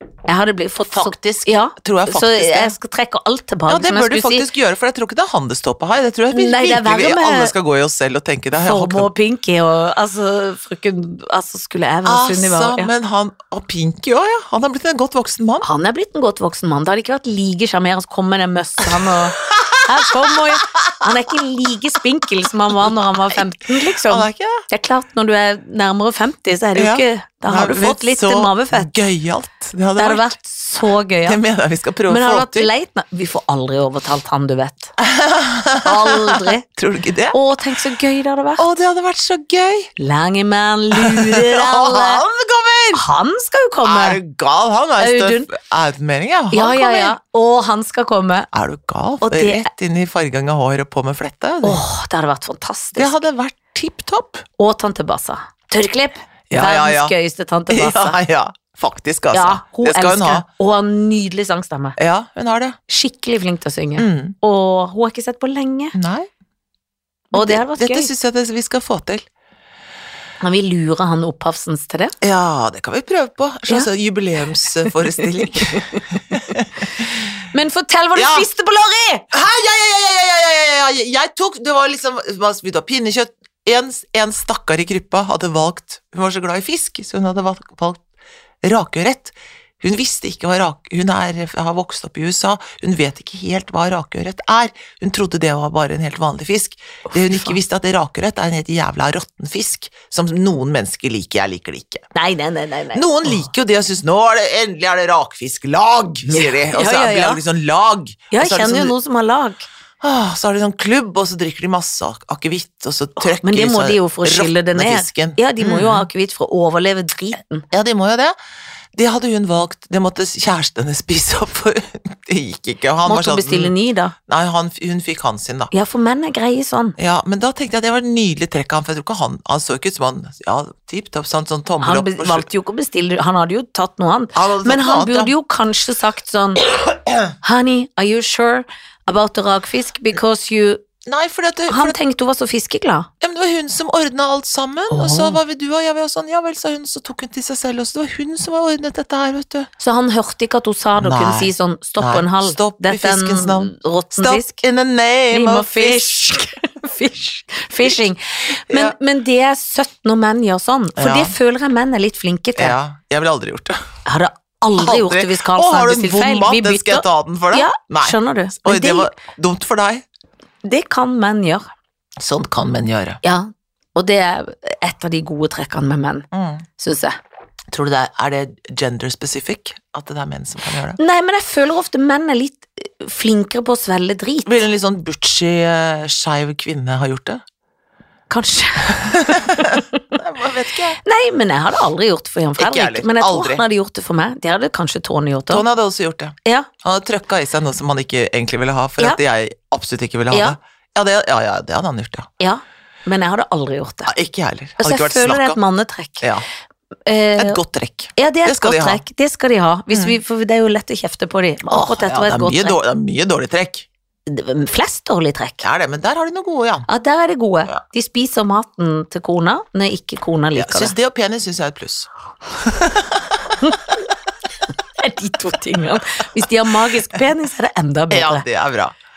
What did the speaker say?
Jeg hadde blitt fått Mm. Faktisk, Så, ja, Tror jeg så faktisk det. jeg skal trekke alt tilbake. Ja, det som bør du jeg skulle faktisk gjøre, for jeg tror ikke det er han det står på her. Det tror jeg vi, Nei, det er virkelig verre vi med alle skal gå i oss selv og tenke det. si. Jeg har ikke Forme noe- og Pinky og altså, frøken Altså, skulle jeg være Sunniva? Altså, Ja. men han og Pinky òg, ja. Han har blitt en godt voksen mann. Han er blitt en godt voksen mann. Det hadde ikke vært like sjarmerende å komme med den møssa han og her kommer jeg. Han er ikke like spinkel som han var når han var 15, liksom. Han er ikke Det er klart, når du er nærmere 50, så er det jo Ja. ikke Da har du Nei, fått litt så mavefett. Gøyalt. Det hadde Det hadde vært. vært så Det gøy. Ja. mener jeg vi skal prøve Men å hadde få vært til. leit Nei, Vi får aldri overtalt han, du vet. Aldri. Tror du ikke det? Å, tenk så gøy det hadde vært. Å, det hadde vært så gøy! Langemann lurer Og alle. han kommer! Han skal jo Er komme. du gal? Han er Audun. støff Audmelding, ja. Han Ja, ja, kommer. ja. Og han skal komme. Er du gal? Og det- Rett inn i fargen av håret på med flette. Åh, det hadde vært det fantastisk. hadde vært tipp topp. Og tante Bassa. Tørrklipp. Ja, ja, ja. Verdens gøyeste tante Bassa. Ja, ja. Faktisk, altså. Ja, hun det skal hun ha. elsker. Og har nydelig sangstemme. Ja, hun har det. Skikkelig flink til å synge. Mm. Og hun har ikke sett på lenge. Nei. Og det hadde vært Dette gøy. syns jeg det, vi skal få til. Kan vi lure han opphavsens til det? Ja, det kan vi prøve på. Slags jubileumsforestilling. Men fortell hva du Ja. spiste på Lorry! Hæ, ja, ja, ja, ja, ja, ja, ja, ja, ja. Jeg tok Det var liksom man spydde av pinnekjøtt. En, en stakkar i gruppa hadde valgt Hun var så glad i fisk, så hun hadde valgt, valgt rakørret. Hun visste ikke hva rak... Hun er, har vokst opp i USA, hun vet ikke helt hva rakørret er. Hun trodde det var bare en helt vanlig fisk. Det hun ikke visste, at rakørret er en helt jævla råtten fisk, som noen mennesker liker. Jeg liker det ikke. Nei, nei, nei, nei. nei. Noen liker jo det og syns nå er det endelig er det rakfisklag, sier de. Og så Ja, ja, er det ja. lager de sånn lag. Ja, og jeg så er det kjenner jo sånn, noen som har lag. Åh, så har de sånn klubb, og så drikker de masse ak- akevitt, og så trøkker Men det må sånn de jo for å skille det råtne ned. fisken. Mm. Ja, de må jo ha akevitt for å overleve driten. Ja, de må jo det. Det hadde hun valgt, det måtte kjæresten hennes spise opp, for det gikk ikke. og Han Måtte hun var sånn, bestille ny, da. nei, han, hun fikk han sin, da. Ja, for menn er greie sånn. Ja, men da tenkte jeg at det var et nydelig trekk av han, for jeg tror ikke han Han så ikke ut som han Ja, tipp topp, sånn, sånn tommel Han opp. be- på slutt. valgte jo ikke å bestille, han hadde jo tatt noe annet. Altså, Han hadde tatt Men noe han annet, ja. burde jo kanskje sagt sånn Honey, are you sure about the rakfisk? Because you Nei, for, det, for Han tenkte hun var så fiskeglad. Ja, men det var hun som ordna alt sammen, og så Åh. var vi du og jeg, og sånn, ja vel, sa hun, så tok hun til seg selv også, det var hun som har ordnet dette her, vet du. Så han hørte ikke at hun sa det og Nei. kunne si sånn Stopp Nei, og en halv. stopp i Dette er fiskens en navn. råtten Stop fisk. in the name Name of of fish. Fish. Fishing. Men, Ja. men det er søtt når menn gjør sånn, for Ja. det føler jeg menn er litt flinke til. Ja, jeg ville aldri gjort det. Jeg hadde aldri, gjort det hvis Å, Karlsen har hadde du en bestilt vond feil. mat, Vi den skal jeg bytter. ta den for deg? Ja, Nei. skjønner du. Oi, Men det det, var dumt for deg. det kan menn gjøre. Sånt Sånn kan menn gjøre. Ja. Og det er et av de gode trekkene med menn, Mm. syns jeg. Tror du det er, er det gender specific, at det er menn som kan gjøre det? Nei, men jeg føler ofte menn er litt eh, flinkere på å svelge drit. Vil en litt sånn butchy, eh, skeiv kvinne ha gjort det? Kanskje. Jeg bare vet ikke. jeg. Nei, men jeg hadde aldri gjort det for Jan Ikke jeg heller. Fredrik. Men jeg tror Aldri. han hadde gjort det for meg. Det hadde kanskje Tony gjort òg. Tony hadde også gjort det. Ja. Han hadde trøkka i seg noe som han ikke egentlig ville ha, for Ja. at jeg absolutt ikke ville ha Ja. det. Ja, det, ja, ja, det hadde han gjort, ja. ja. Men jeg hadde aldri gjort det. ja ikke jeg heller. Altså, Hadde ikke jeg vært føler det er snakk et om. mannetrekk. Ja, Eh, et godt trekk. ja, det er det et skal de godt ha. Mm. trekk. Det skal de ha. Hvis vi, for det er jo lett å kjefte på de. Åh, Akkurat dette ja, var det, et er godt mye trekk. dårlig, det er mye dårlig trekk. Det- Flest dårlige trekk. Det er det, men der har de noe gode, ja. Ja, der er det gode. Ja. De spiser maten til kona når ikke kona ja liker synes det og penis syns jeg er et pluss. det. De to tingene. Hvis de har magisk penis, er det Ja, enda bedre. det er bra.